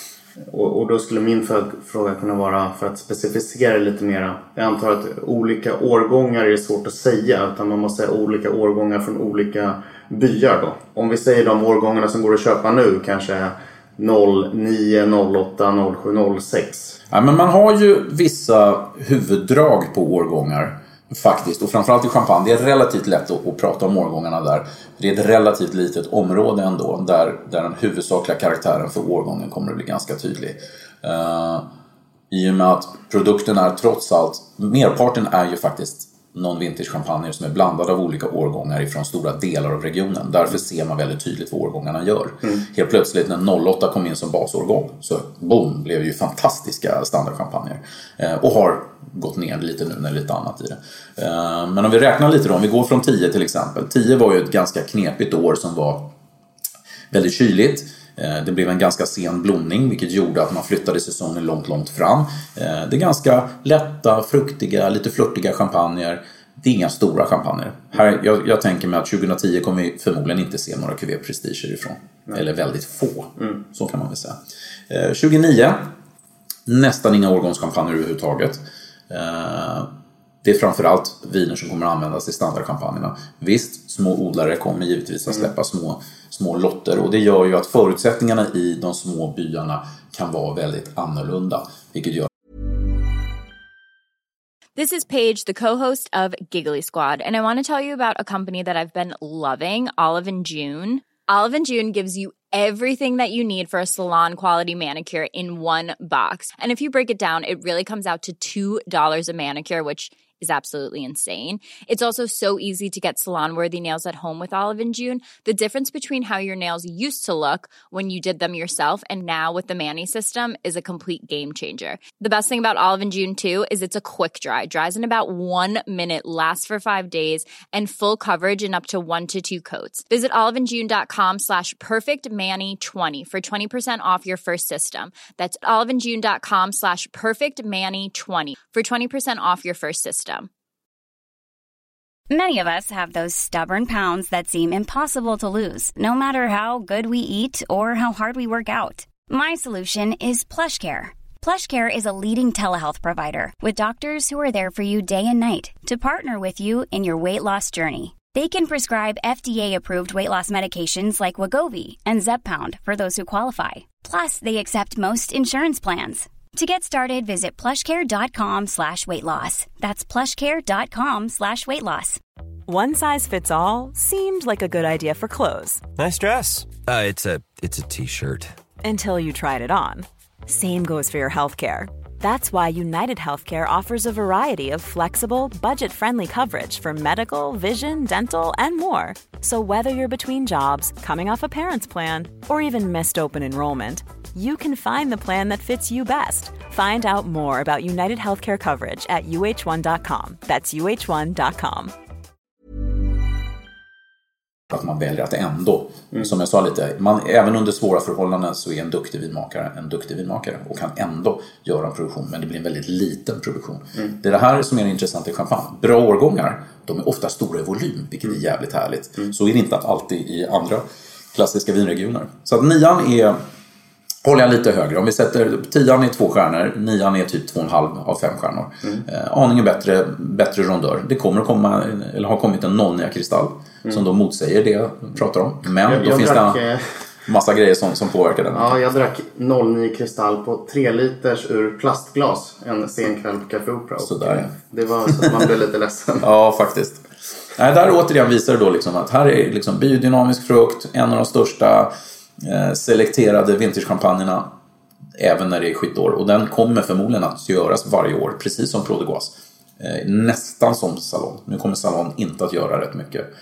Och, och då skulle min fråga kunna vara för att specificera lite mera. Jag antar att olika årgångar är svårt att säga utan man måste säga olika årgångar från olika byar då. Om vi säger de årgångarna som går att köpa nu kanske 09, 08, 07, 06. Ja, men man har ju vissa huvuddrag på årgångar. Faktiskt, och framförallt i champagne. Det är relativt lätt att, att prata om årgångarna där. Det är ett relativt litet område ändå där, där den huvudsakliga karaktären för årgången kommer att bli ganska tydlig. Uh, I och med att produkten är trots allt, merparten är ju faktiskt non-vintage champagner som är blandade av olika årgångar ifrån stora delar av regionen. Därför ser man väldigt tydligt vad årgångarna gör. Mm. Helt plötsligt när 08 kom in som basårgång så boom, blev ju fantastiska standardchampagner. Eh, och har gått ner lite nu när lite annat i det. Eh, men om vi räknar lite då, om vi går från 10 till exempel. 10 var ju ett ganska knepigt år som var väldigt kyligt. Eh, det blev en ganska sen blomning vilket gjorde att man flyttade säsongen långt, långt fram. Eh, det är ganska lätta, fruktiga, lite flörtiga champagner. Det är inga stora champagner. Här, jag, jag, tänker mig att 2010 kommer vi förmodligen inte se några QV Prestiger ifrån. Mm. Eller väldigt få. Mm. Så kan man väl säga. 2009 eh, nästan inga årgångschampagner överhuvudtaget. Det är framförallt viner som kommer att användas i standardchampagnerna. Visst, små odlare kommer givetvis att släppa små, små lotter och det gör ju att förutsättningarna i de små byarna kan vara väldigt annorlunda. Vilket gör This is Paige, the co-host of Giggly Squad, and I want to tell you about a company that I've been loving, Olive and June. Olive and June gives you everything that you need for a salon quality manicure in one box. And if you break it down, it really comes out to $2 a manicure, which is absolutely insane. It's also so easy to get salon worthy nails at home with Olive and June. The difference between how your nails used to look when you did them yourself and now with the Manny system is a complete game changer. The best thing about Olive and June too is it's a quick dry, dries in about one minute, lasts for five days, and full coverage in up to one to two coats. Visit oliveandjune.com slash perfectmanny20 for 20% off your first system. That's oliveandjune.com slash perfectmanny20 for 20% off your first system. Many of us have those stubborn pounds that seem impossible to lose, no matter how good we eat or how hard we work out. My solution is PlushCare. PlushCare is a leading telehealth provider with doctors who are there for you day and night to partner with you in your weight loss journey. They can prescribe FDA-approved weight loss medications like Wagovi and Zepbound for those who qualify. Plus, they accept most insurance plans. To get started, visit plushcare.com slash weight loss. That's plushcare.com slash weight loss. One size fits all seemed like a good idea for clothes Nice dress. Uh, it's a it's a t-shirt. until you tried it on. Same goes for your healthcare. That's why United Healthcare offers a variety of flexible, budget friendly coverage for medical, vision, dental, and more. So, whether you're between jobs, coming off a parent's plan, or even missed open enrollment, you can find the plan that fits you best. Find out more about United Healthcare coverage at uh1.com. That's uh1.com. Att man väljer att ändå, som jag sa lite, man, även under svåra förhållanden så är en duktig vinmakare en duktig vinmakare och kan ändå göra en produktion, men det blir en väldigt liten produktion. Det är det här som är det intressanta i champagne. Bra årgångar, de är ofta stora i volym, vilket är jävligt härligt. Så är det inte alltid i andra klassiska vinregioner. Så att nian är håller jag lite högre. Om vi sätter tian är två stjärnor, nian är typ två och en halv av fem stjärnor. Mm. Eh, aningen bättre, bättre rondör. Det kommer att komma, eller har kommit en nonnia kristall som då motsäger det jag pratar om. Men Mm. Jag- då jag finns drack, det eh, massa grejer som, som påverkar den. Ja, jag drack 09 kristall på 3 liters ur plastglas en sen kväll på Café Opera. Sådär, ja. Det var så att man blev lite ledsen. Ja, faktiskt. Nej, där återigen visar det då liksom att här är liksom biodynamisk frukt, en av de största selekterade vintagechampagnerna även när det är skitår. Och den kommer förmodligen att göras varje år, precis som Pro de Goise. Eh, nästan som Salon. Nu kommer Salon inte att göra rätt mycket.